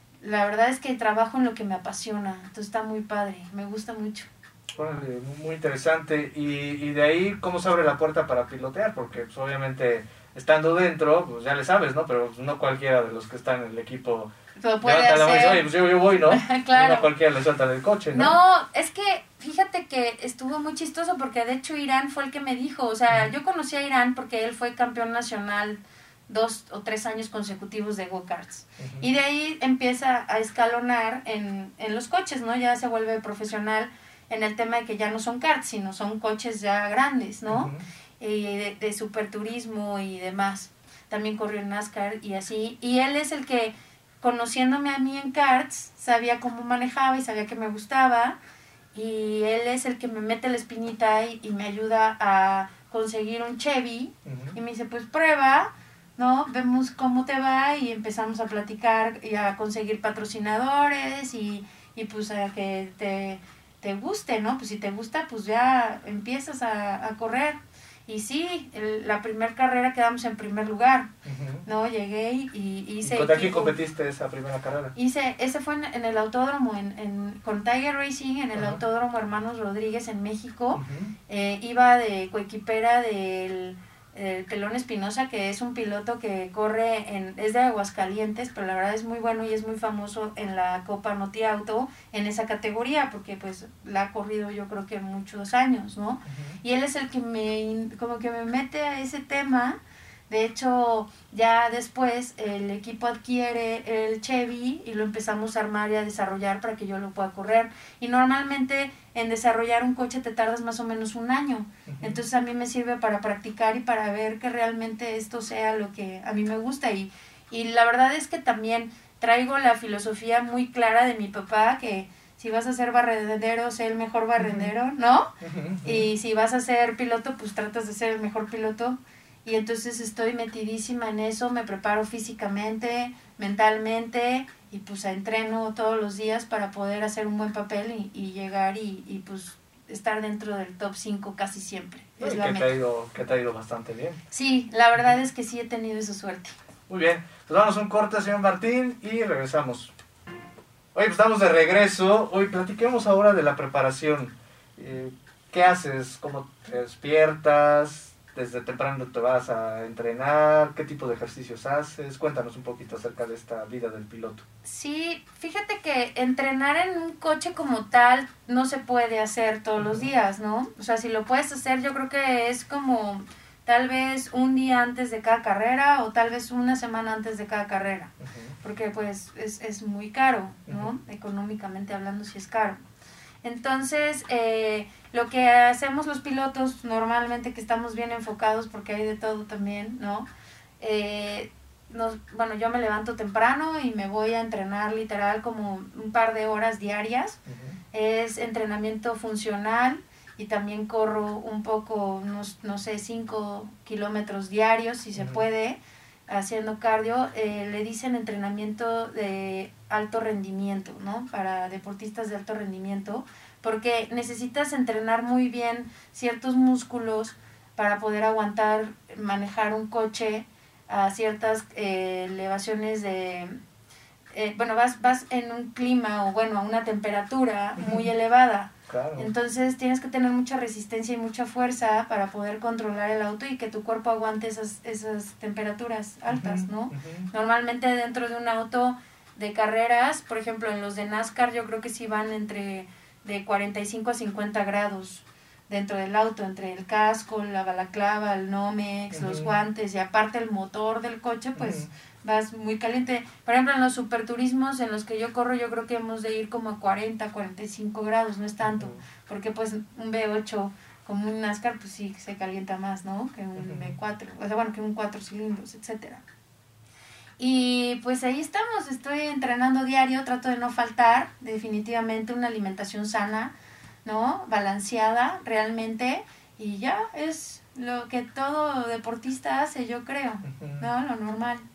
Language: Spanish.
La verdad es que trabajo en lo que me apasiona, entonces está muy padre, me gusta mucho. Órale, muy interesante. Y, y de ahí, ¿cómo se abre la puerta para pilotear? Porque pues, obviamente estando dentro, pues ya le sabes, ¿no? Pero pues, no cualquiera de los que están en el equipo Lo puede hacer. oye, pues yo, yo voy, ¿no? Claro. No cualquiera le sueltan el coche, ¿no? No, es que fíjate que estuvo muy chistoso porque de hecho Irán fue el que me dijo, o sea, yo conocí a Irán porque él fue campeón nacional dos o tres años consecutivos de go-karts. Y de ahí empieza a escalonar en, en los coches, ¿no? Ya se vuelve profesional en el tema de que ya no son karts, sino son coches ya grandes, ¿no? Y de, de superturismo y demás. También corrió en NASCAR y así. Y él es el que, conociéndome a mí en karts, sabía cómo manejaba y sabía que me gustaba. Y él es el que me mete la espinita y, y me ayuda a conseguir un Chevy. Y me dice, pues prueba, ¿no? Vemos cómo te va y empezamos a platicar y a conseguir patrocinadores y, y pues a que te, te guste, ¿no? Pues si te gusta, pues ya empiezas a, a correr. Y sí, el- la primera carrera quedamos en primer lugar. ¿no? Llegué y, y ¿Y hice... contra quién competiste esa primera carrera? Hice, ese fue en, en el autódromo, en, en, con Tiger Racing, en el autódromo Hermanos Rodríguez en México. Eh, iba de coequipera del el Pelón Espinosa, que es un piloto que corre en, es de Aguascalientes, pero la verdad es muy bueno y es muy famoso en la Copa Noti Auto en esa categoría, porque pues la ha corrido yo creo que muchos años, ¿no? Y él es el que me, como que me mete a ese tema. De hecho, ya después el equipo adquiere el Chevy y lo empezamos a armar y a desarrollar para que yo lo pueda correr. Y normalmente en desarrollar un coche te tardas más o menos un año. Entonces a mí me sirve para practicar y para ver que realmente esto sea lo que a mí me gusta. Y, y la verdad es que también traigo la filosofía muy clara de mi papá, que si vas a ser barrendero, sé el mejor barrendero, ¿no? Y si vas a ser piloto, pues tratas de ser el mejor piloto. Y entonces estoy metidísima en eso, me preparo físicamente, mentalmente y pues entreno todos los días para poder hacer un buen papel y, y llegar y, y, pues estar dentro del top 5 casi siempre. Es que la te, ha ido, que te ha ido bastante bien. Sí, la verdad es que sí he tenido esa suerte. Muy bien, pues vamos a un corte, señor Martín, y regresamos. Oye, pues estamos de regreso. Hoy platiquemos ahora de la preparación. Eh, ¿Qué haces? ¿Cómo te despiertas? ¿Desde temprano te vas a entrenar? ¿Qué tipo de ejercicios haces? Cuéntanos un poquito acerca de esta vida del piloto. Sí, fíjate que entrenar en un coche como tal no se puede hacer todos los días, ¿no? O sea, si lo puedes hacer, yo creo que es como tal vez un día antes de cada carrera o tal vez una semana antes de cada carrera, porque pues es, es muy caro, ¿no? Económicamente hablando, sí es caro. Entonces, eh, lo que hacemos los pilotos normalmente que estamos bien enfocados, porque hay de todo también, ¿no? Eh, nos, bueno, yo me levanto temprano y me voy a entrenar literal como un par de horas diarias. Es entrenamiento funcional y también corro un poco, no, sé, cinco kilómetros diarios si se puede, haciendo cardio. Eh, le dicen entrenamiento de alto rendimiento, ¿no? Para deportistas de alto rendimiento porque necesitas entrenar muy bien ciertos músculos para poder aguantar manejar un coche a ciertas eh, elevaciones de eh, bueno vas vas en un clima o bueno a una temperatura muy elevada. Entonces tienes que tener mucha resistencia y mucha fuerza para poder controlar el auto y que tu cuerpo aguante esas esas temperaturas altas no normalmente dentro de un auto de carreras por ejemplo en los de NASCAR yo creo que sí van entre de 45 a 50 grados dentro del auto, entre el casco, la balaclava, el Nomex, los guantes y aparte el motor del coche, pues vas muy caliente. Por ejemplo, en los superturismos en los que yo corro, yo creo que hemos de ir como a 40, 45 grados, no es tanto, porque pues un V8 como un NASCAR, pues sí se calienta más, ¿no? Que un V4, o sea, bueno, que un 4 cilindros, etcétera. Y pues ahí estamos, estoy entrenando diario, trato de no faltar, definitivamente una alimentación sana, ¿no? Balanceada realmente y ya es lo que todo deportista hace, yo creo, ¿no? Lo normal.